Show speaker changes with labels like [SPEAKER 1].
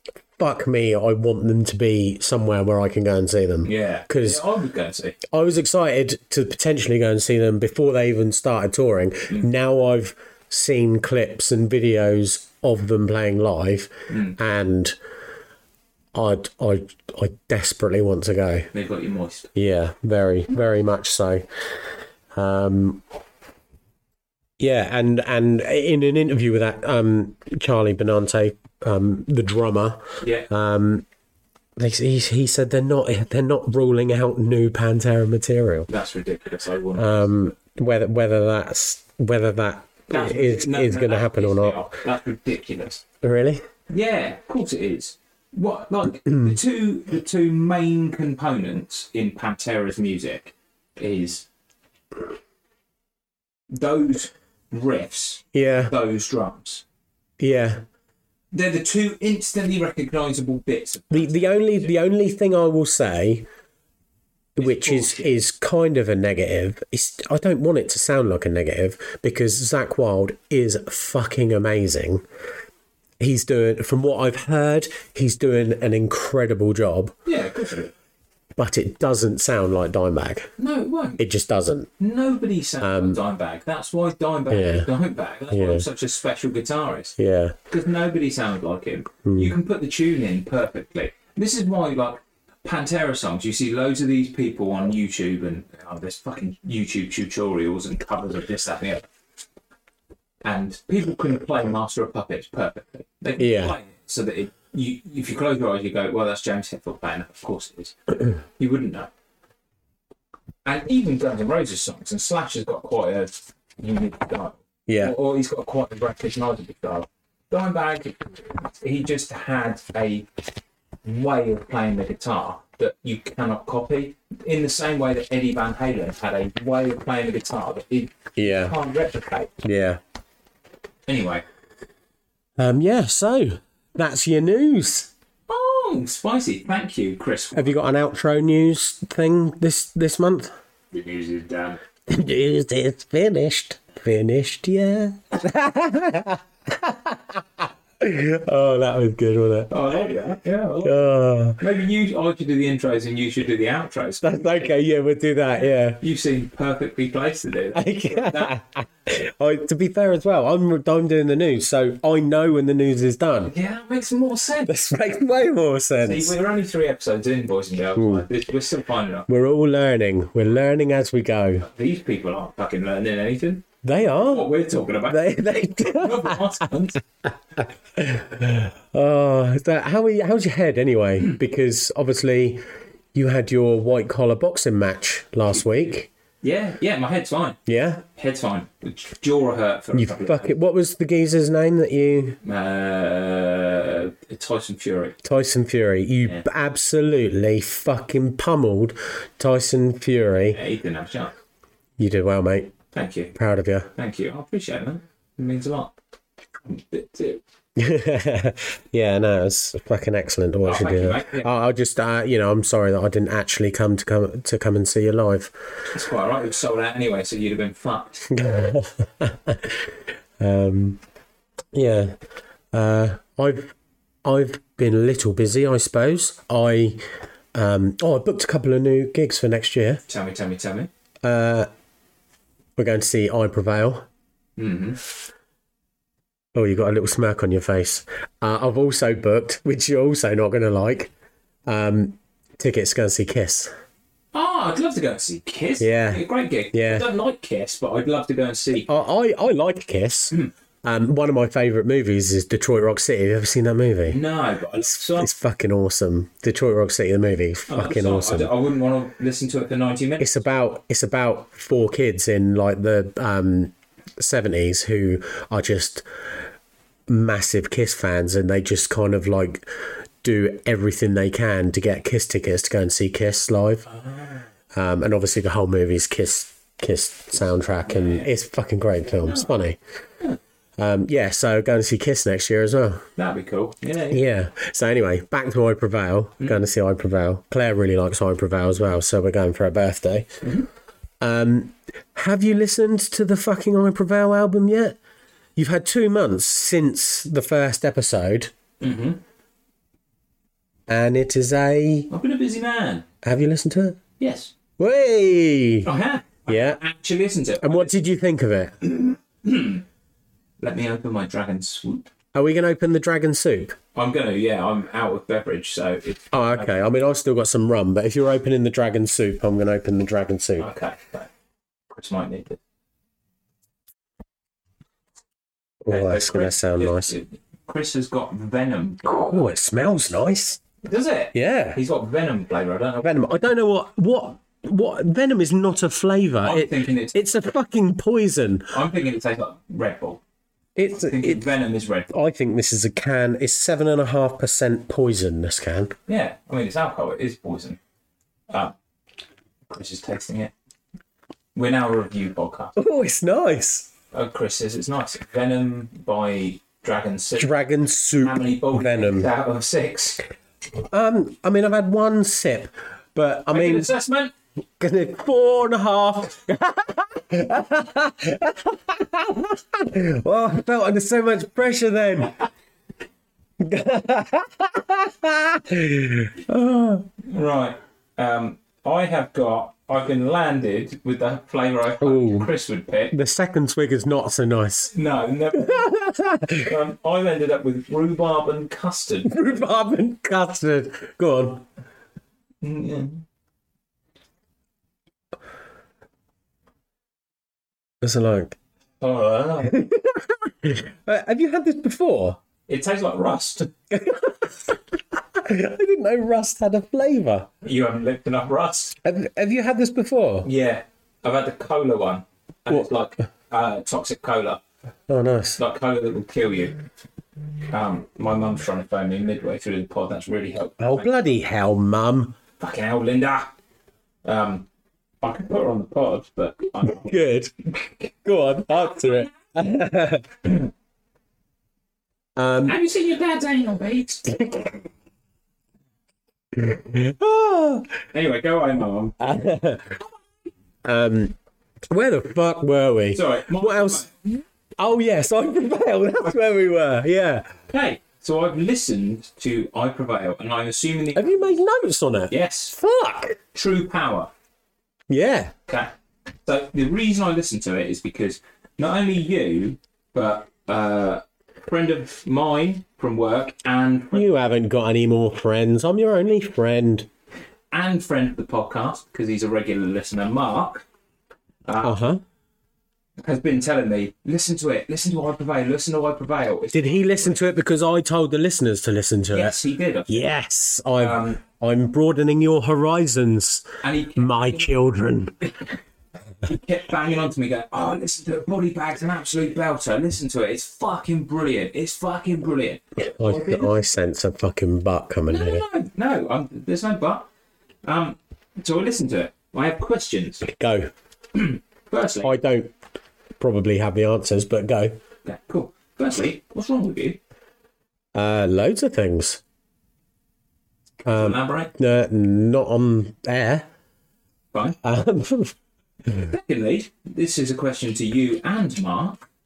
[SPEAKER 1] fuck me, I want them to be somewhere where I can go and see them.
[SPEAKER 2] Yeah,
[SPEAKER 1] 'Cause-
[SPEAKER 2] yeah, I would go see.
[SPEAKER 1] I was excited to potentially go and see them before they even started touring. Now I've seen clips and videos of them playing live, and I I I desperately want to go.
[SPEAKER 2] They've got you moist.
[SPEAKER 1] Yeah, very very much so. Um, yeah, and and in an interview with that um, Charlie Benante, um, the drummer,
[SPEAKER 2] Yeah,
[SPEAKER 1] um, They, he, he said they're not they're not ruling out new Pantera material.
[SPEAKER 2] That's ridiculous. I wouldn't.
[SPEAKER 1] Um, whether whether that's whether that
[SPEAKER 2] That's
[SPEAKER 1] is
[SPEAKER 2] ridiculous. No,
[SPEAKER 1] is
[SPEAKER 2] no,
[SPEAKER 1] going to
[SPEAKER 2] that
[SPEAKER 1] happen or
[SPEAKER 2] pisses me
[SPEAKER 1] not.
[SPEAKER 2] off. That's ridiculous.
[SPEAKER 1] Really?
[SPEAKER 2] Yeah, of course it is. What like the two the two main components in Pantera's music is those riffs,
[SPEAKER 1] Yeah,
[SPEAKER 2] those drums.
[SPEAKER 1] yeah.
[SPEAKER 2] They're the two instantly recognisable bits.
[SPEAKER 1] The the only the only thing I will say, which is is kind of a negative, is I don't want it to sound like a negative because Zach Wild is fucking amazing. He's doing, from what I've heard, he's doing an incredible job.
[SPEAKER 2] Yeah, of course it is.
[SPEAKER 1] But it doesn't sound like Dimebag.
[SPEAKER 2] No, it won't.
[SPEAKER 1] It just doesn't.
[SPEAKER 2] Nobody sounds like Dimebag. That's why Dimebag is Dimebag. That's why
[SPEAKER 1] Um, Yeah.
[SPEAKER 2] he's such a special guitarist.
[SPEAKER 1] Yeah,
[SPEAKER 2] because nobody sounds like him. You can put the tune in perfectly. This is why, like Pantera songs, you see loads of these people on YouTube and oh, there's fucking YouTube tutorials and covers of this, that, and the other. And people can play Master of Puppets perfectly. They can
[SPEAKER 1] Yeah.
[SPEAKER 2] play it so that it, you, if you close your eyes, you go, "Well, that's James Hetfield playing." it." Of course it is. you wouldn't know. And even Guns N' Roses songs and Slash has got quite a unique style
[SPEAKER 1] yeah,
[SPEAKER 2] or, or he's got quite a recognisable style. Dimebag, he just had a way of playing the guitar that you cannot copy. In the same way that Eddie Van Halen had a way of playing the guitar that he
[SPEAKER 1] yeah,
[SPEAKER 2] can't replicate.
[SPEAKER 1] yeah.
[SPEAKER 2] Anyway,
[SPEAKER 1] Um, yeah. So that's your news.
[SPEAKER 2] oh, spicy! Thank you, Chris.
[SPEAKER 1] Have you got an outro news thing this this month?
[SPEAKER 2] The news is done.
[SPEAKER 1] News is finished. Finished, yeah. oh, that was good, wasn't it?
[SPEAKER 2] Oh, there you are. Yeah. I like it.
[SPEAKER 1] Oh.
[SPEAKER 2] Maybe you, I should do the intros and you should do the outros.
[SPEAKER 1] Okay, yeah, we'll do that, yeah.
[SPEAKER 2] You seem perfectly placed to do that.
[SPEAKER 1] I, to be fair as well, I'm, I'm doing the news, so I know when the news is done.
[SPEAKER 2] Yeah, that makes more sense.
[SPEAKER 1] This makes way more sense.
[SPEAKER 2] We're only three episodes in, boys and girls. Like, this- We're still finding out.
[SPEAKER 1] We're all learning. We're learning as we go.
[SPEAKER 2] These people aren't fucking learning anything.
[SPEAKER 1] They
[SPEAKER 2] What
[SPEAKER 1] are.
[SPEAKER 2] we're talking about.
[SPEAKER 1] They, they
[SPEAKER 2] Not us, cunts.
[SPEAKER 1] Oh, is that, how are you, how's your head anyway? Because obviously, you had your white collar boxing match last week.
[SPEAKER 2] yeah, yeah, my head's fine.
[SPEAKER 1] Yeah.
[SPEAKER 2] Head's fine. Jaw hurt for a
[SPEAKER 1] You
[SPEAKER 2] couple
[SPEAKER 1] fuck it. What was the geezer's name that you?
[SPEAKER 2] of uh, Tyson Fury.
[SPEAKER 1] Tyson Fury. You absolutely fucking pummeled Tyson Fury.
[SPEAKER 2] Yeah, he didn't have a chance.
[SPEAKER 1] You did well, mate.
[SPEAKER 2] Thank you.
[SPEAKER 1] Proud of you.
[SPEAKER 2] Thank you. I appreciate that. It means a lot.
[SPEAKER 1] yeah, no, it's fucking excellent to watch
[SPEAKER 2] Oh,
[SPEAKER 1] you do
[SPEAKER 2] thank you,
[SPEAKER 1] that.
[SPEAKER 2] mate. Yeah.
[SPEAKER 1] I, I just, uh, you know, I'm sorry that I didn't actually come to come to come and see you live.
[SPEAKER 2] It's quite alright. It was sold out anyway, so you'd have been fucked.
[SPEAKER 1] Yeah. Uh, I've I've been a little busy, I suppose. I um, oh, I booked a couple of new gigs for next year. Uh,
[SPEAKER 2] tell me, tell me, tell me.
[SPEAKER 1] We're going to see I Prevail. Mm-hmm. Oh, you got a little smirk on your face. Uh, I've also booked, which you're also not going to like, um, tickets to go and see Kiss.
[SPEAKER 2] Oh, I'd love to go and see Kiss.
[SPEAKER 1] Yeah.
[SPEAKER 2] It'd be a great gig.
[SPEAKER 1] Yeah.
[SPEAKER 2] I don't like Kiss, but I'd love to go and see.
[SPEAKER 1] I I, I like Kiss. Um, one of my favourite movies is Detroit Rock City. Have you ever seen that movie?
[SPEAKER 2] No, but I so,
[SPEAKER 1] It's fucking awesome. Detroit Rock City, the movie, fucking
[SPEAKER 2] so I
[SPEAKER 1] awesome.
[SPEAKER 2] d- I, wouldn't want to listen to it for ninety minutes.
[SPEAKER 1] it's about it's about four kids in like the um 70s who are just massive kiss fans and they just kind of like do everything they can to get kiss tickets to go and see kiss live um and obviously the whole movie is kiss kiss soundtrack and it's a fucking great film it's funny um yeah so go and see kiss next year as well
[SPEAKER 2] That'd be cool. Yeah. yeah.
[SPEAKER 1] yeah. So anyway, back to I Prevail. Going to see I Prevail. Claire really likes I Prevail as well, so we're going for her birthday. Um, have you listened to the fucking I Prevail album yet? You've had two months since the first episode, and it is a.
[SPEAKER 2] I've been a busy man.
[SPEAKER 1] Have you listened to it?
[SPEAKER 2] Yes.
[SPEAKER 1] Way.
[SPEAKER 2] I have.
[SPEAKER 1] Yeah.
[SPEAKER 2] Actually, listen to it.
[SPEAKER 1] And what did you think of it?
[SPEAKER 2] Let me open my dragon swoop.
[SPEAKER 1] Are we going to open the dragon soup?
[SPEAKER 2] I'm gonna. Yeah, I'm out of beverage, so it's
[SPEAKER 1] Oh, okay. I mean, I've still got some rum, but if you're opening the dragon soup, I'm going to open the dragon soup.
[SPEAKER 2] okay. so Chris might need it.
[SPEAKER 1] Oh, that's going to
[SPEAKER 2] Chris-
[SPEAKER 1] Oh, sound
[SPEAKER 2] it-
[SPEAKER 1] nice.
[SPEAKER 2] it- Chris has got venom.
[SPEAKER 1] Oh, it smells nice.
[SPEAKER 2] Does it?
[SPEAKER 1] Yeah.
[SPEAKER 2] He's got Venom flavour. I don't know.
[SPEAKER 1] Venom. I don't know what what what Venom is not a flavor.
[SPEAKER 2] I'm thinking it's-
[SPEAKER 1] a fucking poison.
[SPEAKER 2] I'm thinking it tastes like Red Bull.
[SPEAKER 1] It's
[SPEAKER 2] I'm thinking
[SPEAKER 1] it,
[SPEAKER 2] Venom is Red Bull.
[SPEAKER 1] I think this is a can. It's seven and a half percent poison. This can.
[SPEAKER 2] Yeah. I mean, it's alcohol. It is poison. Um, Chris is tasting it. We're now a review podcast.
[SPEAKER 1] Oh, it's nice.
[SPEAKER 2] Oh, Chris says it's nice. Venom by Dragon Soup.
[SPEAKER 1] Dragon soup
[SPEAKER 2] How many bowls
[SPEAKER 1] venom.
[SPEAKER 2] out of Oh, six?
[SPEAKER 1] Um, I mean, I've had one sip, but I
[SPEAKER 2] An
[SPEAKER 1] mean,
[SPEAKER 2] assessment.
[SPEAKER 1] gonna four and a half. oh, I felt under so much pressure then.
[SPEAKER 2] Right. Um, I have got. I've been landed with the flavour I hoped Chris would pick.
[SPEAKER 1] The second twig is not so nice.
[SPEAKER 2] No, never. um, I've ended up with rhubarb and custard.
[SPEAKER 1] Rhubarb and custard. Go on. It's like.
[SPEAKER 2] Oh,
[SPEAKER 1] Uh, have you had this before?
[SPEAKER 2] it tastes like rust.
[SPEAKER 1] I didn't know rust had a flavour.
[SPEAKER 2] You haven't lived enough rust.
[SPEAKER 1] Have, have you had this before?
[SPEAKER 2] Yeah, I've had the cola one, and it's like uh, toxic cola,
[SPEAKER 1] Oh, nice.
[SPEAKER 2] like cola that will kill you. Um, my mum's trying to phone me midway through the pod. That's really helpful.
[SPEAKER 1] Oh, bloody hell, mum.
[SPEAKER 2] Fucking hell, Linda. Um, I could put her on the pod, but I'm,
[SPEAKER 1] Good. Go on, answer it. um,
[SPEAKER 2] have you seen your dad's anal beads?
[SPEAKER 1] ah.
[SPEAKER 2] anyway, go away, mum.
[SPEAKER 1] um, where the fuck were we?
[SPEAKER 2] Sorry. my-
[SPEAKER 1] What else? Oh, yes, I prevailed. That's where we were. Yeah.
[SPEAKER 2] Okay, so I've listened to "I Prevail," and I'm assuming the
[SPEAKER 1] Have you made notes on it?
[SPEAKER 2] yes,
[SPEAKER 1] Fuck.
[SPEAKER 2] true power.
[SPEAKER 1] Yeah.
[SPEAKER 2] Okay. So the reason I listen to it is because not only you, but uh, a friend of mine from work and
[SPEAKER 1] You haven't got any more friends. I'm your only friend.
[SPEAKER 2] and friend of the podcast because he's a regular listener, Mark,
[SPEAKER 1] Uh huh.
[SPEAKER 2] has been telling me listen to it, listen to I Prevail, listen to I Prevail. It's-
[SPEAKER 1] Did he listen to it because I told the listeners to listen to
[SPEAKER 2] yes, he did.
[SPEAKER 1] it? Um, Yes. I've, I'm broadening your horizons,
[SPEAKER 2] And he
[SPEAKER 1] my children.
[SPEAKER 2] kept banging onto me, going, "Oh, listen to it. Body Bag's an absolute belter. Listen to it. It's fucking brilliant. It's fucking brilliant."
[SPEAKER 1] I, I sense a fucking butt coming
[SPEAKER 2] No,
[SPEAKER 1] here.
[SPEAKER 2] no, no, no. Um, there's no but. Um, so I listened to it. I have questions.
[SPEAKER 1] Go.
[SPEAKER 2] Firstly,
[SPEAKER 1] I don't probably have the answers, but go.
[SPEAKER 2] Okay, cool. Firstly, what's wrong with you?
[SPEAKER 1] Uh, loads of things.
[SPEAKER 2] Elaborate.
[SPEAKER 1] Uh, not on air.
[SPEAKER 2] Fine.
[SPEAKER 1] Um,
[SPEAKER 2] Secondly, this is a question to you and Mark.